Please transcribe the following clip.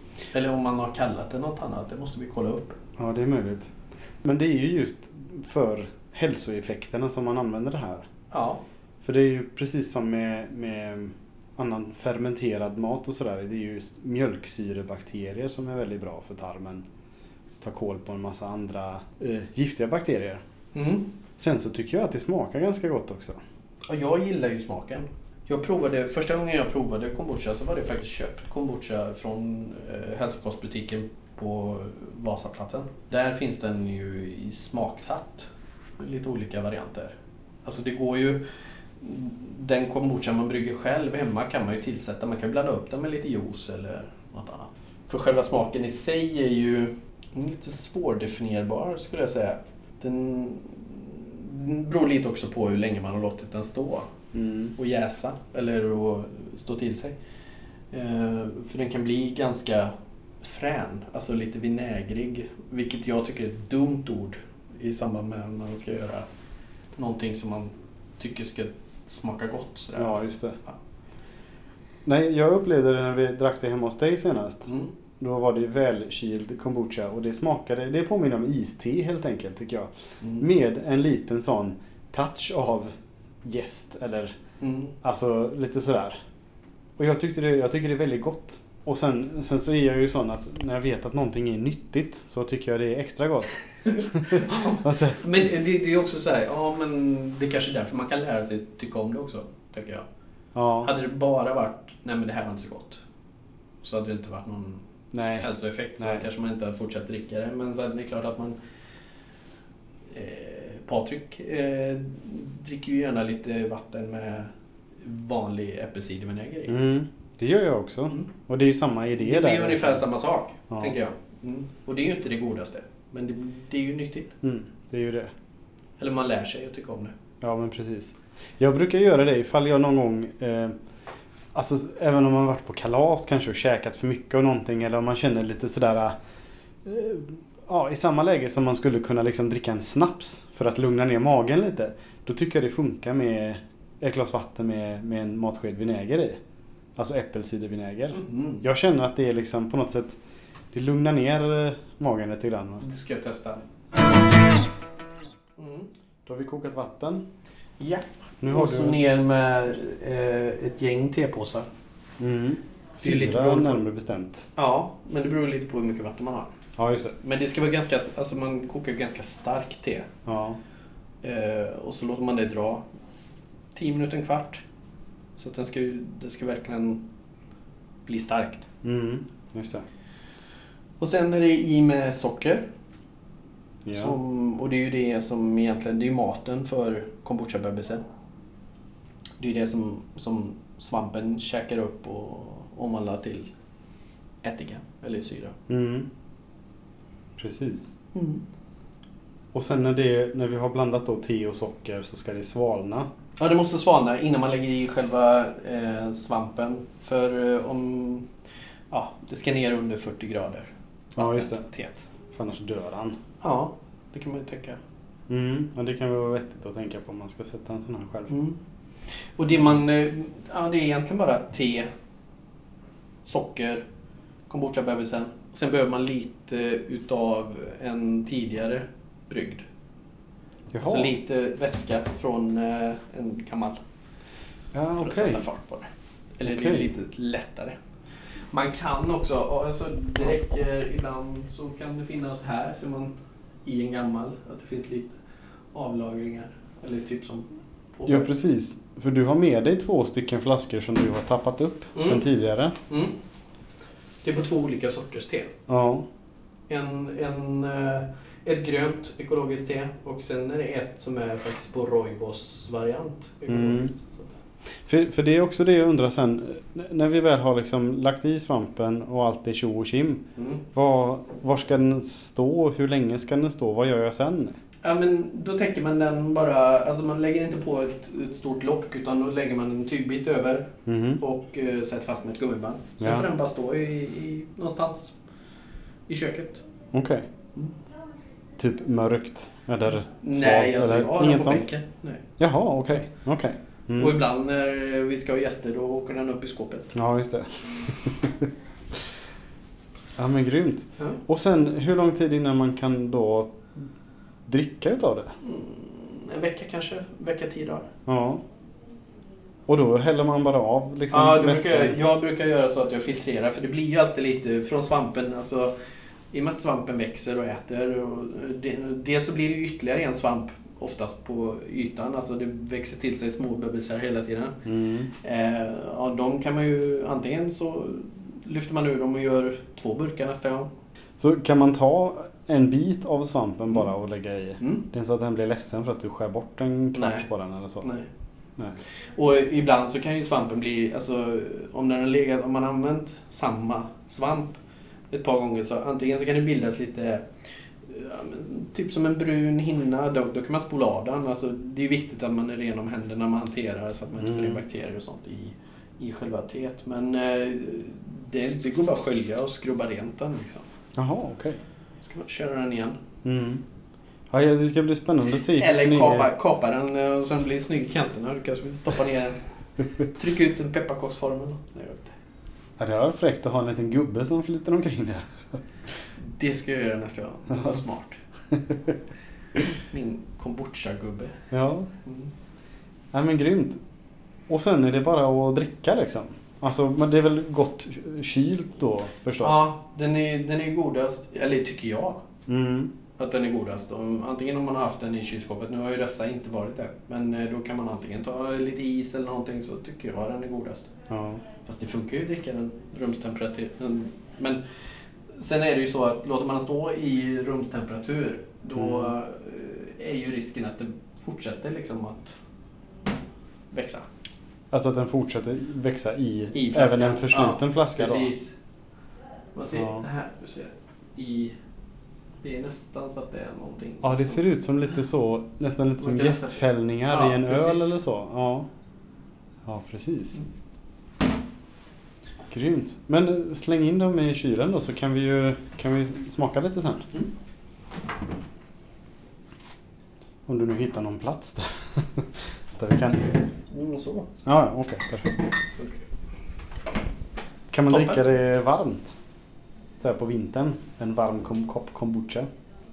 Eller om man har kallat det något annat, det måste vi kolla upp. Ja, det är möjligt. Men det är ju just för hälsoeffekterna som man använder det här. Ja, För det är ju precis som med, med annan fermenterad mat och sådär. Det är ju just mjölksyrebakterier som är väldigt bra för tarmen. Ta koll på en massa andra eh, giftiga bakterier. mm. Sen så tycker jag att det smakar ganska gott också. Ja, jag gillar ju smaken. Jag provade, första gången jag provade kombucha så var det faktiskt köpt kombucha från eh, hälsokostbutiken på Vasaplatsen. Där finns den ju i smaksatt. Lite olika varianter. Alltså det går ju... Den kombucha man brygger själv hemma kan man ju tillsätta. Man kan blanda upp den med lite juice eller något annat. För själva smaken i sig är ju lite svårdefinierbar skulle jag säga. Den beror lite också på hur länge man har låtit den stå och jäsa eller att stå till sig. Eh, För den kan bli ganska frän, alltså lite vinägrig, vilket jag tycker är ett dumt ord i samband med när man ska göra någonting som man tycker ska smaka gott. Sådär. Ja, just det. Ja. Nej, jag upplevde det när vi drack det hemma hos dig senast. Mm. Då var det välkyld kombucha och det smakade, det påminner om iste helt enkelt tycker jag. Mm. Med en liten sån touch av jäst eller Mm. alltså lite sådär. Och jag, tyckte det, jag tycker det är väldigt gott. Och sen, sen så är jag ju sån att när jag vet att någonting är nyttigt så tycker jag det är extra gott. alltså, Men det, det är också så här, ja men det kanske är därför man kan lära sig tycka om det också, tänker jag. ja, Hade det bara varit, nej men det här var inte så gott. Så hade det inte varit någon nej. hälsoeffekt så Nej. kanske man inte hade fortsatt dricka det. Men sen är det klart att man... Eh, Patrik eh, dricker ju gärna lite vatten med vanlig äppelcidervinäger i. Mm, det gör jag också. Mm. Och det är ju samma idé Det där. liksom. blir ungefär samma sak, Ja. tänker jag. Mm. Och det är ju inte det godaste. Men det, det är ju nyttigt. Mm, det är ju det. Eller man lär sig att tycka om det. Ja men precis. Jag brukar göra det ifall jag någon gång, eh, alltså s- även om man varit på kalas kanske och käkat för mycket av någonting eller om man känner lite sådär, eh, ja i samma läge som man skulle kunna liksom dricka en snaps för att lugna ner magen lite. Då tycker jag det funkar med ett glas vatten med, med en matsked vinäger i. Alltså äppelcidervinäger. Mm. Jag känner att det är liksom på något sätt, det lugnar ner eh, magen lite grann. va. Det ska jag testa. Mm. Då har vi kokat vatten. Ja. Nu har och så du... ner med eh, ett gäng tepåsar. Mm. Det är ju lite Fyra beroende på- närmare bestämt. Ja, men det beror lite på hur mycket vatten man har. Ja, just det. Men det ska vara ganska, alltså man kokar ju ganska starkt te. Ja. Eh, och så låter man det dra 10 minuter, en kvart. Så att den ska, ju- det ska verkligen bli starkt. Mm, just det. Och sen är det i med socker. Ja. Som, och det är ju det som egentligen, det är ju maten för kombucha-bebisen. Det är ju det som, som svampen käkar upp och omvandlar till ättika, eller syra. Mm. Precis. Och sen när, det, när vi har blandat då te och socker så ska det svalna. Ja, det måste svalna innan man lägger i själva eh, svampen. För eh, om... Ja, det ska ner under 40 grader. Ja, just det. Tet. För annars dör han. Ja, det kan man ju tänka. Mm, men det kan väl vara vettigt att tänka på om man ska sätta en sån här själv. Mm. Och det man... eh, Ja, det är egentligen bara te, socker, kombucha-bebisen. Och sen behöver man lite utav en tidigare brygd. Jaha, Alltså lite vätska från eh, en gammal. ja, för att okej. sätta fart på det. Eller det är Okej. lite lättare. Man kan också, alltså det räcker ibland så kan det finnas här ser man i en gammal att det finns lite avlagringar. Eller typ som på. Ja, precis. För du har med dig två stycken flaskor som du har tappat upp Mm. sen tidigare. mm. Det är på två olika sorters te. Ja, En, en, eh, ett grönt ekologiskt te och sen är det ett som är faktiskt på Roibos variant. Mm. ekologiskt. för, för det är också det jag undrar sen. N- När vi väl har liksom lagt i svampen och allt är tjo och tjim. Mm. Var, var ska den stå? Hur länge ska den stå? Vad gör jag sen? Ja men då tänker man den bara, alltså man lägger inte på ett, ett stort lock utan då lägger man en tygbit över Mhm. och eh, sätter fast med ett gummiband. Sen Ja. får den bara stå i, i, någonstans i köket. Okej. Mm. Typ mörkt eller svalt? Nej, alltså jag eller har den på bänken. Nej. Jaha, okej. okej. Mm. Och ibland när vi ska ha gäster då åker den upp i skåpet. Ja, just det. ja, men grymt. Ja. Och sen, hur lång tid innan man kan då dricka utav det? En vecka kanske, en vecka, tio dagar. Ja. Och då häller man bara av liksom Ja, det brukar vätskan? jag, jag brukar göra så att jag filtrerar för det blir ju alltid lite från svampen. Alltså, I och med att svampen växer och äter. Och det, det så blir det ju ytterligare en svamp oftast på ytan. Alltså det växer till sig små bebisar hela tiden. Mm. Eh, ja, de kan man ju antingen så lyfter man ur dem och gör två burkar nästa gång. Så kan man ta en bit av svampen bara och lägga i? Mm. Det är inte så att den blir ledsen för att du skär bort en kvarts Nej. på den eller så? Nej. Nej. Och ibland så kan ju svampen bli, alltså om den har legat, om man har använt samma svamp ett par gånger så antingen så kan det bildas lite, ja, men typ som en brun hinna, då, då kan man spola av den. Alltså, det är viktigt att man är ren om händerna när man hanterar så att man inte får in Mm. bakterier och sånt i, i själva teet. Men eh, det, det går bara att skölja och skrubba rent den liksom. Jaha, okej. Ska man köra den igen. Mm. Ja, ja, det ska bli spännande att se. Eller Ni- kapa, kapa den eh, och sen blir det snygg i kanterna. Du kanske vill stoppa ner den. Tryck ut en pepparkaksform eller något. Nej, jag vet inte. Ja, det var fräckt att ha en liten gubbe som flyter omkring där. Det ska jag göra nästa gång. Det var smart. Min kombucha-gubbe. Ja. Mm. Nej men grymt. Och sen är det bara att dricka liksom. Alltså men det är väl gott kylt då förstås? Ja, den är, den är godast, eller tycker jag Mm. att den är godast. Om, antingen om man har haft den i kylskåpet, nu har ju dessa inte varit det. Men eh, då kan man antingen ta lite is eller någonting så tycker jag den är godast. Ja. Fast det funkar ju att dricka den rumstemperatur. den- Men sen är det ju så att låter man den stå i rumstemperatur då Mm. eh, är ju risken att det fortsätter liksom att växa. Alltså att den fortsätter växa i, I flaskan. även en försluten flaska då? Precis. Man ser Ja. här, du ser. I, det är nästan så att det är någonting. Ja det ser ut som lite så, nästan lite som Man kan nästan- jästfällningar Ja, i en precis. öl eller så. Ja, ja precis. Mm. Grymt. Men eh, släng in dem i kylen då så kan vi ju kan vi smaka lite sen. Mm. Om du nu hittar någon plats där. där vi kan... Mm, så. Ja, ja, okej. perfekt. Kan man Toppen. dricka det varmt? Så här på vintern. En varm kom- kopp kombucha.